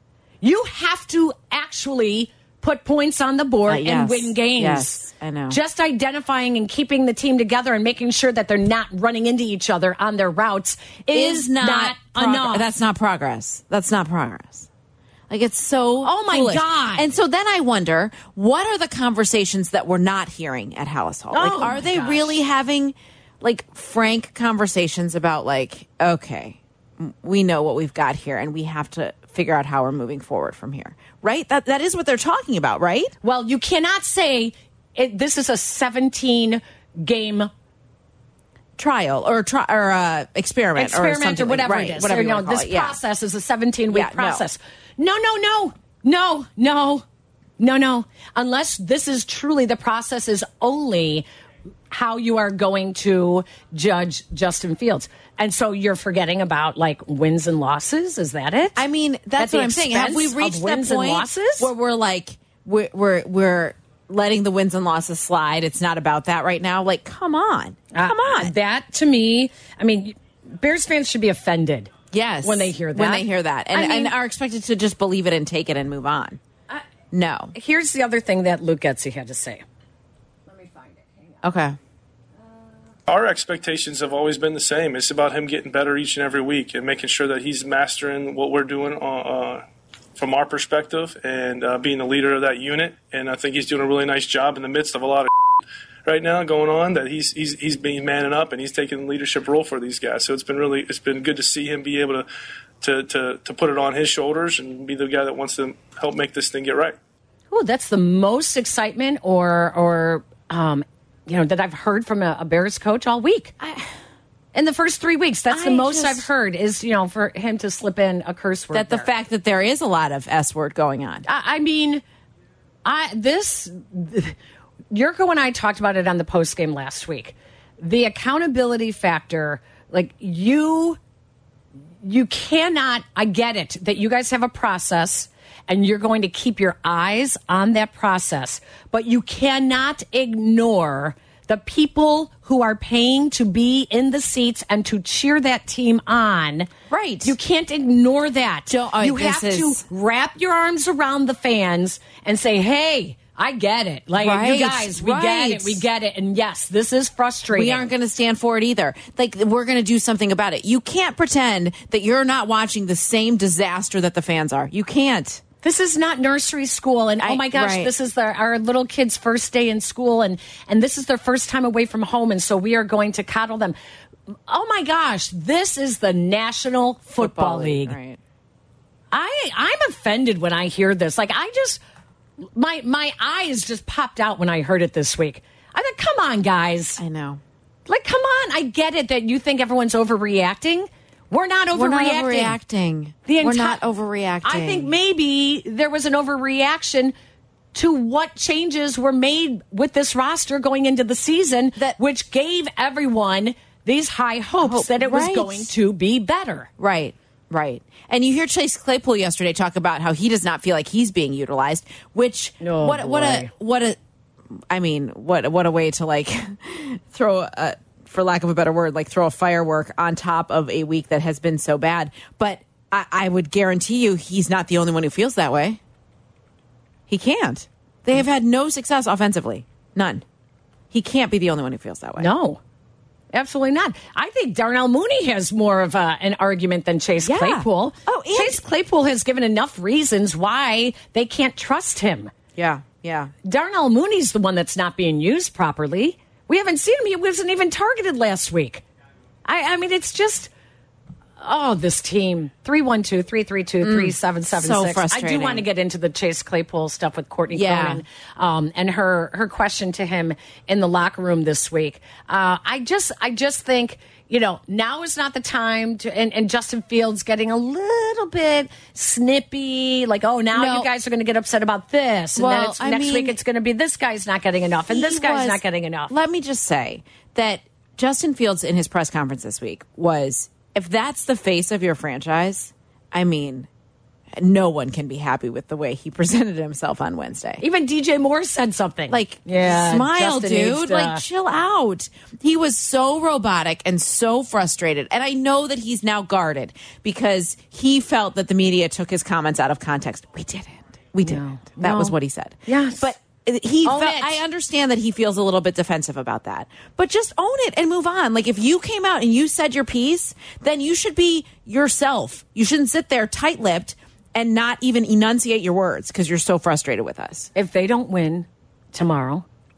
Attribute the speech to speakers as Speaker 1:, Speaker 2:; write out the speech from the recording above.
Speaker 1: You have to actually put points on the board
Speaker 2: Uh,
Speaker 1: and
Speaker 2: yes.
Speaker 1: win games.
Speaker 2: Yes, I know.
Speaker 1: Just identifying and keeping the team together and making sure that they're not running into each other on their routes is, not,
Speaker 2: prog-
Speaker 1: enough.
Speaker 2: That's not progress. That's not progress. Like it's so.
Speaker 1: Oh, my
Speaker 2: foolish.
Speaker 1: God.
Speaker 2: And so then I wonder, what are the conversations that we're not hearing at Hallis Hall? like,
Speaker 1: Oh, my
Speaker 2: are they
Speaker 1: gosh.
Speaker 2: really having like frank conversations about like, okay, m- we know what we've got here, and we have to figure out how we're moving forward from here, right? That that is what they're talking about, right?
Speaker 1: well, you cannot say it, this is a 17 game
Speaker 2: Trial or tri- or uh, experiment, or,
Speaker 1: experiment or,
Speaker 2: something like-
Speaker 1: whatever
Speaker 2: right,
Speaker 1: it is.
Speaker 2: Whatever
Speaker 1: Or
Speaker 2: you
Speaker 1: no,
Speaker 2: wanna call
Speaker 1: this
Speaker 2: it, yeah.
Speaker 1: process is a 17 week
Speaker 2: Yeah, no.
Speaker 1: process. No, no, no, no, no, no, no. Unless this is truly the process is only how you are going to judge Justin Fields. And so you're forgetting about like wins and losses. Is that it?
Speaker 2: I mean,
Speaker 1: At
Speaker 2: that's
Speaker 1: the
Speaker 2: what I'm saying. Have we
Speaker 1: expense of
Speaker 2: reached that
Speaker 1: wins and
Speaker 2: point
Speaker 1: losses?
Speaker 2: where we're like, we're, we're we're letting the wins and losses slide? It's not about that right now. Like, come on,
Speaker 1: Uh,
Speaker 2: come on.
Speaker 1: That to me, I mean, Bears fans should be offended.
Speaker 2: yes,
Speaker 1: When they hear that.
Speaker 2: when they hear that, and
Speaker 1: I mean-
Speaker 2: and are expected to just believe it and take it and move on. no,
Speaker 1: Here's the other thing that Luke Getzey had to say. Let me find
Speaker 2: Okay.
Speaker 3: Our expectations have always been the same. It's about him getting better each and every week and making sure that he's mastering what we're doing uh, uh, from our perspective and uh, being the leader of that unit. And I think he's doing a really nice job in the midst of a lot of right now going on that he's he's he's being manning up and he's taking the leadership role for these guys. So it's been really it's been good to see him be able to to to, to put it on his shoulders and be the guy that wants to help make this thing get right.
Speaker 1: Oh, that's the most excitement or or um, you know that I've heard from a, a Bears coach all week. in the first three weeks, that's the
Speaker 2: I
Speaker 1: most
Speaker 2: just-
Speaker 1: I've heard is you know for him to slip in a curse word.
Speaker 2: That the
Speaker 1: there.
Speaker 2: fact that there Uh, is a lot of S word going on.
Speaker 1: I, I mean, I this Yurko and I talked about it on the post game last week. The accountability factor, like you, you cannot. I get it that you guys have a process and you're going to keep your eyes on that process, but you cannot ignore the people who are paying to be in the seats and to cheer that team on.
Speaker 2: Right.
Speaker 1: You can't ignore that.
Speaker 2: Don't- uh,
Speaker 1: you
Speaker 2: this
Speaker 1: have
Speaker 2: is-
Speaker 1: to wrap your arms around the fans and say, "Hey, I get it. Like
Speaker 2: Right,
Speaker 1: you guys, we get
Speaker 2: right.
Speaker 1: it. We get it. And yes, this is frustrating.
Speaker 2: We aren't going to stand for it either. Like, we're going to do something about it. You can't pretend that you're not watching the same disaster that the fans are. You can't.
Speaker 1: This is not nursery school, and
Speaker 2: I-
Speaker 1: oh my gosh,
Speaker 2: right.
Speaker 1: this is their, our little kid's first day in school, and and this is their first time away from home, and so we are going to coddle them. Oh my gosh, this is the National Football, League.
Speaker 2: Right.
Speaker 1: I I'm offended when I hear this. Like I just my my eyes just popped out when I heard it this week. I thought, come on, guys.
Speaker 2: I know.
Speaker 1: Like, come on. I get it that you think everyone's overreacting. We're not overreacting.
Speaker 2: We're not overreacting.
Speaker 1: The
Speaker 2: we're
Speaker 1: enti-
Speaker 2: not overreacting.
Speaker 1: I think maybe there was an overreaction to what changes were made with this roster going into the season,
Speaker 2: That-
Speaker 1: which gave everyone these high hopes
Speaker 2: Hope,
Speaker 1: that it was
Speaker 2: right.
Speaker 1: going to be better.
Speaker 2: Right, right. And you hear Chase Claypool yesterday talk about how he does not feel like he's being utilized, which
Speaker 1: Oh,
Speaker 2: what what a
Speaker 1: boy.
Speaker 2: what a I mean, what what a way to like throw a for lack of a better word, like throw a firework on top of a week that has been so bad. But I, I would guarantee you he's not the only one who feels that way. He can't. They have had no success offensively. None. He can't be the only one who feels that way.
Speaker 1: No, absolutely not. I think Darnell Mooney has more of a, an argument than Chase
Speaker 2: Yeah.
Speaker 1: Claypool.
Speaker 2: Oh, and-
Speaker 1: Chase Claypool has given enough reasons why they can't trust him.
Speaker 2: Yeah, yeah.
Speaker 1: Darnell Mooney's the one that's not being used properly. We haven't seen him. He wasn't even targeted last week. I, I mean, it's just, oh, this team. 312 332
Speaker 2: Mm. so
Speaker 1: 3776. I do
Speaker 2: frustrating.
Speaker 1: want to get into the Chase Claypool stuff with Courtney
Speaker 2: Yeah.
Speaker 1: Cronin um, and her, her question to him in the locker room this week. Uh, I just I just think. You know, now is not the time to, and, and Justin Fields getting a little bit snippy, like, oh, now
Speaker 2: No.
Speaker 1: you guys are going to get upset about this. And
Speaker 2: Well,
Speaker 1: then it's,
Speaker 2: I
Speaker 1: next week
Speaker 2: mean-
Speaker 1: it's going to be this guy's not getting enough and this
Speaker 2: he
Speaker 1: guy's
Speaker 2: was-
Speaker 1: not getting enough.
Speaker 2: Let me just say that Justin Fields in his press conference this week was if that's the face of your franchise, I mean, no one can be happy with the way he presented himself on Wednesday.
Speaker 1: Even DJ Moore said something.
Speaker 2: Like, smile,
Speaker 1: Justin needs
Speaker 2: dude.
Speaker 1: to-
Speaker 2: Like, chill out. He was so robotic and so frustrated. And I know that he's now guarded because he felt that the media took his comments out of context. We didn't. We didn't. That was
Speaker 1: No.
Speaker 2: what he said.
Speaker 1: Yes.
Speaker 2: But he
Speaker 1: Own
Speaker 2: felt,
Speaker 1: it.
Speaker 2: I understand that he feels a little bit defensive about that, but just own it and move on. Like, if you came out and you said your piece, then you should be yourself. You shouldn't sit there tight lipped and not even enunciate your words because you're so frustrated with us.
Speaker 1: if they don't win tomorrow,